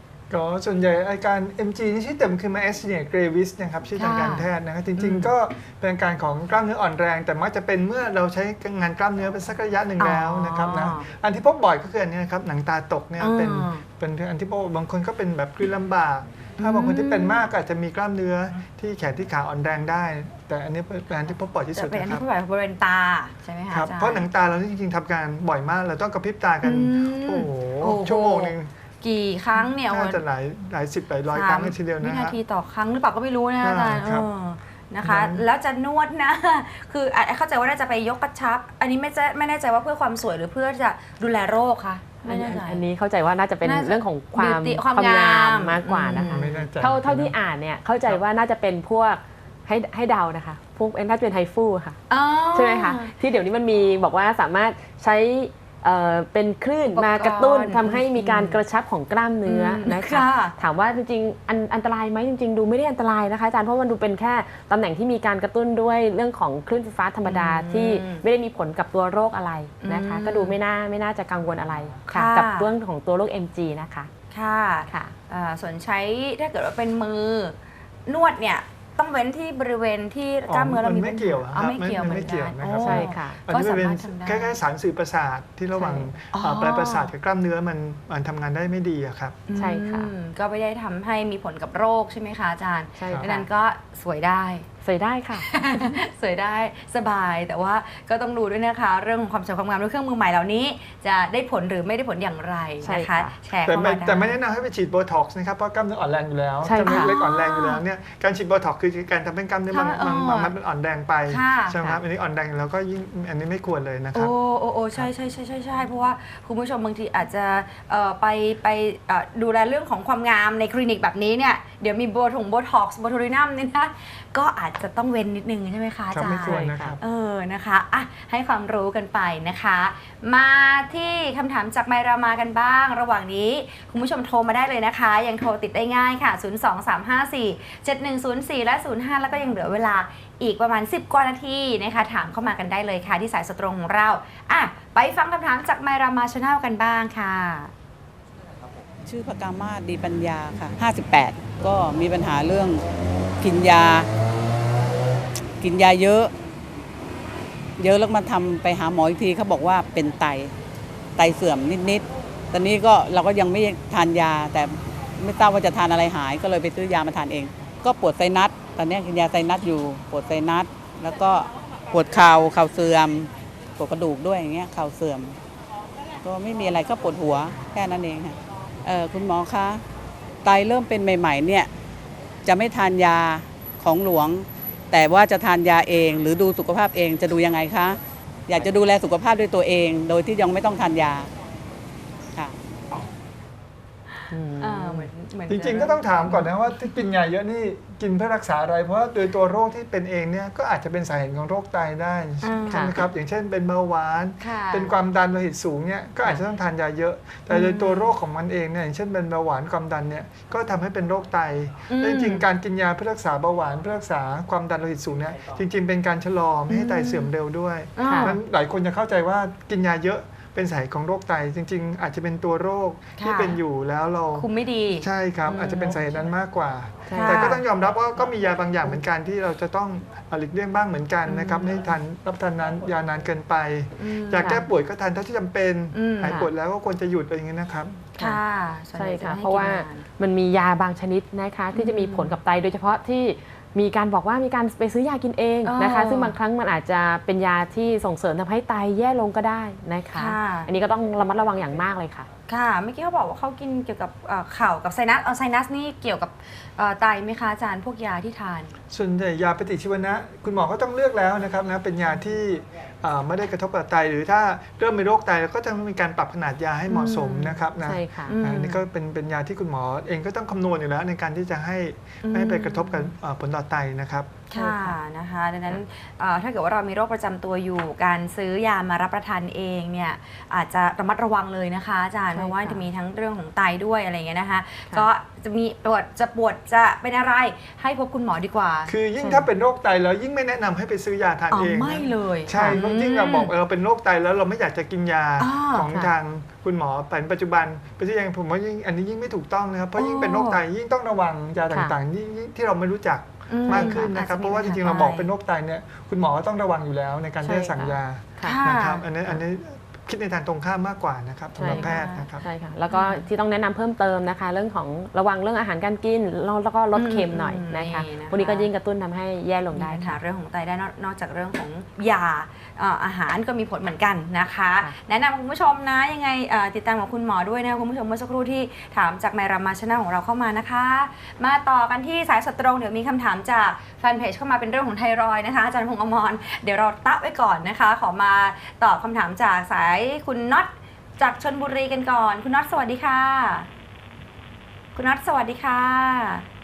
ก็ส่วนใหญ่อาการ MG นี่ชื่อเต็มคือ myasthenia gravis นะครับชื่อทางการแพทย์นะครับจริงอืมๆก็เป็นอาการของกล้ามเนื้ออ่อนแรง แต่มักจะเป็นเมื่อเราใช้งานกล้ามเนื้อเป็นสักระยะหนึ่งแล้วนะครับนะอ๋ออันที่พบบ่อยก็คืออันนี้นะครับหนังตาตกเนี่ยเป็นอ่าเป็นอันที่พบบางคนก็เป็นแบบกลืนลำบาก ถ้าบางคนที่เป็นมากก็อาจจะมีกล้ามเนื้อที่แขนที่ขาอ่อนแรงได้ แต่อันนี้เป็นอันที่พบบ่อยที่จะสุดเป็นอันนะคที่รับผู้ใหญ่บริเวณตาใช่ไหมคะครับอจย์เพราะหนังตาเรานี่จริงๆทำการบ่อยมากเราต้องกระพริบตากันอืมโอ้โหโอ้โหชั่วโมงหนึ่ง กี่ครั้งเนี่ยน่าจะหลายหลายสิบหลายร้อยครั้งเลยทีเดียววินะนาฮะ ทีต่อครั้งหรือเปล่าก็ไม่รู้นะอาจารย์อ่าครับเออนะคะอืมแล้วจะนวดนะคืออาจเข้าใจว่าน่าจะไปยกกระชับ อันนี้ไม่แน่ไม่แน่ใจว่าเพื่อความสวยหรือเพื่อจะดูแลโรคคะอัไม่นแน่ใจ อันนี้เข้าใจว่าน่าจะเป็นน่าจะเรื่องของความ beauty ความงามมากกว่านะคะอืมไม่แน่ใจเท่าเท่าที่อ่านเนี่ยเข้าใจว่าน่าจะเป็นพวกให้ให้เดานะคะ พวกน่าจะเป็นไฮฟูค่ะ อ๋อ ใช่ไหมคะที่เดี๋ยวนี้มันมีบอกว่าสามารถใช้ เอ่อเป็นคลื่นอุปกรณ์มากระตุ้นทำให้มีการกระชับของกล้ามเนื้ออมนะคะค่ะถามว่าจริงๆอันอันตรายไหมจริง ๆ ดูไม่ได้อันตรายนะคะอาจารย์เพราะมันดูเป็นแค่ตำแหน่งที่มีการกระตุ้นด้วยเรื่องของคลื่นไฟฟ้าธรรมดาอืมที่ไม่ได้มีผลกับตัวโรคอะไรนะคะอืมก็ดูไม่น่าไม่น่าจะกังวลอะไรค่ะค่ะกับเรื่องของตัวโรค MG นะคะค่ะค่ะอ่าส่วนใช้ถ้าเกิดว่าเป็นมือนวดเนี่ย ต้องเว้นที่บริเวณที่กล้ามเนื้อเรามีนไม่เกี่ยวอะอ๋อครับไม่เกี่ยวมันเหมืไม่อนเกี่กัยวนนะครับโอ้ใช่ค่ะอันก็นี้สาเป็นมารถทำได้คล้ายๆสารสื่อประสาทที่ระหว่างอ๋อเอ่อปลายประสาทกับกล้ามเนื้อมันมันทำงานได้ไม่ดีอะครับ ใช่ค่ะอืมก็ไม่ได้ทำให้มีผลกับโรคใช่ไหมคะอาจารย์ใช่ดังค่ะนั้นก็สวยได้ สวยได้ค่ะ สวยได้สบายแต่ว่าก็ต้องดูด้วยนะคะ เรื่องของความสวยความงามด้วยเครื่องมือใหม่เหล่านี้ จะได้ผลหรือไม่ได้ผลอย่างไรใช่นะคะค่ะแชร์แต่เข้าไม่มาแต่ไม่ได้ แนะนำให้ไปฉีดโบท็อกซ์นะครับเพราะกล้ามเนื้ออ่อนแรงอยู่แล้วใช่กล้ามเนื้อค่ะเล็กอ่อนแรงอยู่แล้วเนี่ยการฉีดโบท็อกซ์คือการทำให้กล้ามเนื้อมันค่ะมันเออมันมันอ่อนแรงไปค่ะ ใช่ไหมครับอันนี้อ่อนแรงอยู่แล้วก็ยิ่งอันนี้ไม่ควรเลยนะคโอ้รับโอ้โอ้ใช่ใช่ใช่ใช่ใช่เพราะว่าคุณผู้ชมบางทีอาจจะเอ่อไปไปเอ่อดูแลเรื่องของความงามในคลินิกแบบนี้เนี่ย เดี๋ยวมีโบทงโบท็อกซ์โบทูรินัมนี่นะก็อาจจะต้องเว้นนิดนึงใช่ไหมคะอาครับจารไม่ย์ควรนะครับเออนะคะอะให้ความรู้กันไปนะคะ มาที่คำถามจากไมรามากันบ้าง ระหว่างนี้คุณผู้ชมโทรมาได้เลยนะคะ ยังโทรติดได้ง่ายค่ะ 02354 7104 และ 05 แล้วก็ยังเหลือเวลาอีกประมาณ 10 กว่านาทีนะคะ ถามเข้ามากันได้เลยค่ะ ที่สายสตรงของเราอะไปฟังคำถามจากไมรามาชาแนลกันบ้างค่ะ ชื่อพกามาศดีปัญญาค่ะ 58 ก็มีปัญหาเรื่อง กินยา กินยาเยอะ เยอะแล้วมาทำไปหาหมออีกทีเขาบอกว่าเป็นไต ไตเสื่อมนิดๆ ตอนนี้ก็เราก็ยังไม่ทานยา แต่ไม่ทราบว่าจะทานอะไรหาย ก็เลยไปซื้อยามาทานเอง ก็ปวดไซนัส ตอนนี้กินยาไซนัสอยู่ ปวดไซนัส แล้วก็ปวดเข่าเข่าเสื่อม ปวดกระดูกด้วยอย่างเงี้ย เข่าเสื่อม ก็ไม่มีอะไรก็ปวดหัวแค่นั้นเองค่ะ เออคุณหมอคะ ไตเริ่มเป็นใหม่ ๆ เนี่ย จะไม่ทานยาของหลวง แต่ว่าจะทานยาเอง หรือดูสุขภาพเองจะดูยังไงคะ อยากจะดูแลสุขภาพด้วยตัวเอง โดยที่ยังไม่ต้องทานยา เออเหมือนเหมือนจริงๆก็ต้องถามก่อนนะว่าที่กินยาเยอะนี่กินเพื่อรักษาอะไร เพราะว่าโดยตัวโรคที่เป็นเองเนี่ยก็อาจจะเป็นสาเหตุของโรคไตได้อ่าใช่ไหมครับอย่างเช่นเป็นเบาหวานค่ะเป็นความดันโลหิตสูงเนี่ยก็อาจจะต้องทานยาเยอะ แต่โดยตัวโรคของมันเองเนี่ยอย่างเช่นเป็นเบาหวานความดันเนี่ยก็ทำให้เป็นโรคไตอืมและจริงๆการกินยาเพื่อรักษาเบาหวานเพื่อรักษาความดันโลหิตสูงเนี่ยจริง ๆ เป็นการชะลอไม่ให้ไตเสื่อมเร็วด้วยอ่าเพราะฉะนั้นหลายคนจะเข้าใจว่ากินยาเยอะ เป็นสาเหตุของโรคไตจริง ๆ อาจจะเป็นตัวโรคที่ค่ะเป็นอยู่แล้วเราคุมไม่ดีใช่ครับอืมอาจจะเป็นสาเหตุนั้นมากกว่าใช่ค่ะแต่ก็ต้องยอมรับว่าก็มียาบางอย่างเหมือนกันที่เราจะต้องหลีกเลี่ยงบ้างเหมือนกันนะครับไม่ให้ทานรับทานนั้นยานานเกินไปอืมอยากแก้ป่วยก็ทานเท่าที่จำเป็นอืมหายปวดแล้วก็ควรจะหยุดอะไรอย่างเงี้ยนะครับค่ะส่วนใช่ใหญ่จค่ะให้เพราะว่ากินนนมันมียาบางชนิดนะคะที่จะมีผลกับไตโดยเฉพาะที่ มีการบอกว่ามีการไปซื้อยากินเองอ๋อนะคะ ซึ่งบางครั้งมันอาจจะเป็นยาที่ส่งเสริมทำให้ไตแย่ลงก็ได้นะคะค่ะอันนี้ก็ต้องระมัดระวังอย่างมากเลยค่ะ ค่ะเมื่อกี้เขาบอกว่าเขากินเกี่ยวกับเอ่อเข่ากับไซนัสเอาไซนัสนี่เกี่ยวกับเอ่อไตไหมคะอาจารย์พวกยาที่ทาน ส่วนใหญ่ยาปฏิชีวนะ คุณหมอก็ต้องเลือกแล้วนะครับนะเป็นยาที่อ่า ไม่ได้กระทบกับไตหรือถ้าเริ่มมีโรคไตแล้วก็จะมีการปรับขนาดยาให้เหมาะสมนะครับนะใช่ค่ะอืมอันนี้ก็เป็นเป็นยาที่คุณหมอเองก็ต้องคำนวณอยู่แล้วในการที่จะให้อืมไม่ให้ไปกระทบกับอ่าผลต่อไตนะครับใช่ค่ะค่ะนะคะดังนั้นเอ่อถ้าเกิดว่าเรามีโรคประจำตัวอยู่ การซื้อยามารับประทานเองเนี่ยอาจจะระมัดระวังเลยนะคะอาจารย์ใช่เพราะว่าค่ะจะมีทั้งเรื่องของไตด้วยอะไรอย่างเงี้ยนะคะค่ะก็จะมีปวดจะปวดจะเป็นอะไรให้พบคุณหมอดีกว่า คือยิ่งใช่ถ้าเป็นโรคไตแล้วยิ่งไม่แนะนำให้ไปซื้อยาทานอ๋อเองนะไม่เลยใช่เพราะยิ่งเราบอกเราเป็นโรคไตแล้วเราไม่อยากจะกินยาอ่าของค่ะทางคุณหมอเป็นปัจจุบันไปซื้อยาผมว่ายิ่งอันนี้ยิ่งไม่ถูกต้องนะครับเพราะยิ่งเป็นโรคไตยิ่งต้องระวังยาต่างๆยิ่งยิ่งที่เราไม่รู้จัก อืมากขึ้นนะครับอจจเพราะว่าจริงๆเราบอกเป็นโรคไตเนี่ยคุณหมอก็ต้องระวังอยู่แล้วในการที่จะสั่งยาค่ะค่ะ นะครับอันนี้อันนี้ คิดในทางตรงข้ามมากกว่านะครับสำหรับใช่แพทย์นะครับใช่ค่ะแล้วก็ที่ต้องแนะนำเพิ่มเติมนะคะ เรื่องของระวังเรื่องอาหารการกินแล้วแล้วก็ลดเค็มหน่อยนะคะอืมนี่นะคะพวกนี้ก็ยิ่งกระตุ้นทำให้แย่ลงได้มีปัญหาค่ะ เรื่องของไตได้นอกนอกจากเรื่องของยาเอ่ออาหารก็มีผลเหมือนกันนะคะค่ะแนะนำคุณผู้ชมนะยังไงเอ่อติดตามของคุณหมอด้วยนะคุณผู้ชมเมื่อสักครู่ที่ถามจากในรามาชนะของเราเข้ามานะคะ มาต่อกันที่สายสดตรงเดี๋ยวมีคำถามจากแฟนเพจเข้ามาเป็นเรื่องของไทรอยด์นะคะอาจารย์พงษ์อมรเดี๋ยวเราตะไว้ก่อนนะคะ ขอมาตอบคำถามจากสายคุณน็อตจากชนบุรีกันก่อน คุณน็อตสวัสดีค่ะ คุณน็อตสวัสดีค่ะ